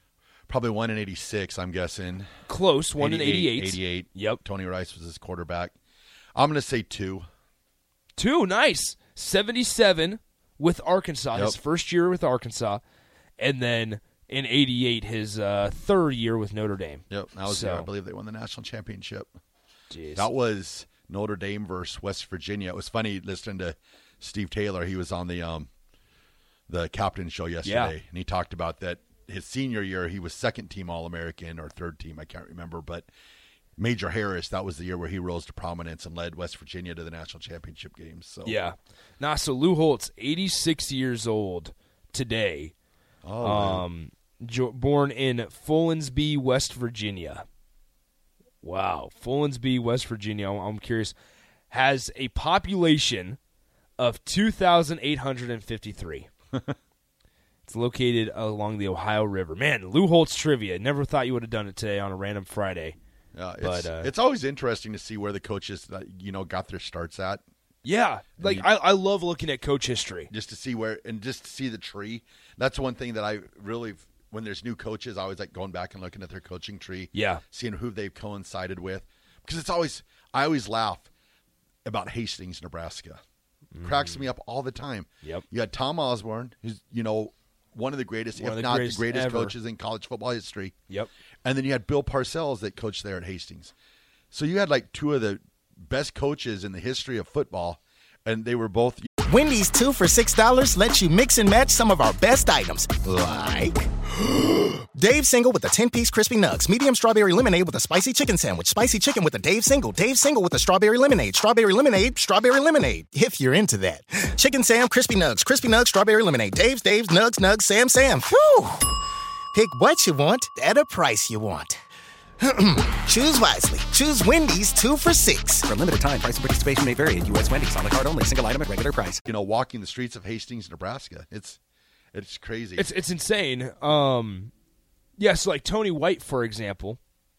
probably one in eighty six. I'm guessing Close, one in 88. 88. Yep. Tony Rice was his quarterback. I'm going to say two. Two. Nice. Seventy-seven with Arkansas. His Yep. first year with Arkansas, and then in '88, his uh, third year with Notre Dame. Yep, that was the so, year I believe they won the national championship. Jeez. That was Notre Dame versus West Virginia. It was funny listening to Steve Taylor. He was on the um the captain show yesterday, and he talked about that his senior year he was second team All American or third team, I can't remember, but Major Harris, that was the year where he rose to prominence and led West Virginia to the national championship game. So Yeah. Nah, so Lou Holtz, 86 years old today. Oh, um, jo- born in Folensby, West Virginia. Wow. Folensby, West Virginia. I'm, I'm curious. Has a population of 2,853. it's located along the Ohio River. Man, Lou Holtz trivia. Never thought you would have done it today on a random Friday. Uh, it's, But, uh, it's always interesting to see where the coaches that you know got their starts at. Yeah, like mean- I, I love looking at coach history. just to see where and just to see the tree. That's one thing that I really when there's new coaches, I always like going back and looking at their coaching tree. Yeah. seeing who they've coincided with because it's always I always laugh about Hastings, Nebraska. Cracks me up all the time. Mm. Yep. You had Tom Osborne, who's you know one of the greatest, One if of the not greatest the greatest ever. coaches in college football history. Yep. And then you had Bill Parcells that coached there at Hastings. So you had like two of the best coaches in the history of football, and they were both Wendy's two for $6 lets you mix and match some of our best items, like Dave Single with the 10 piece crispy nugs, medium strawberry lemonade with a spicy chicken sandwich, spicy chicken with a Dave Single, Dave Single with a strawberry lemonade, strawberry lemonade, strawberry lemonade, if you're into that. Chicken Sam, crispy nugs, crispy nugs, strawberry lemonade, Dave's, Dave's, nugs, nugs, Sam, Sam. Whew! Pick what you want at a price you want. Choose wisely. Choose Wendy's two for six. For a limited time, price and participation may vary at U.S. Wendy's on the card only, single item at regular price. you know walking the streets of Hastings, Nebraska. It's it's crazy. It's it's insane. Um, yeah, so like Tony White, for example,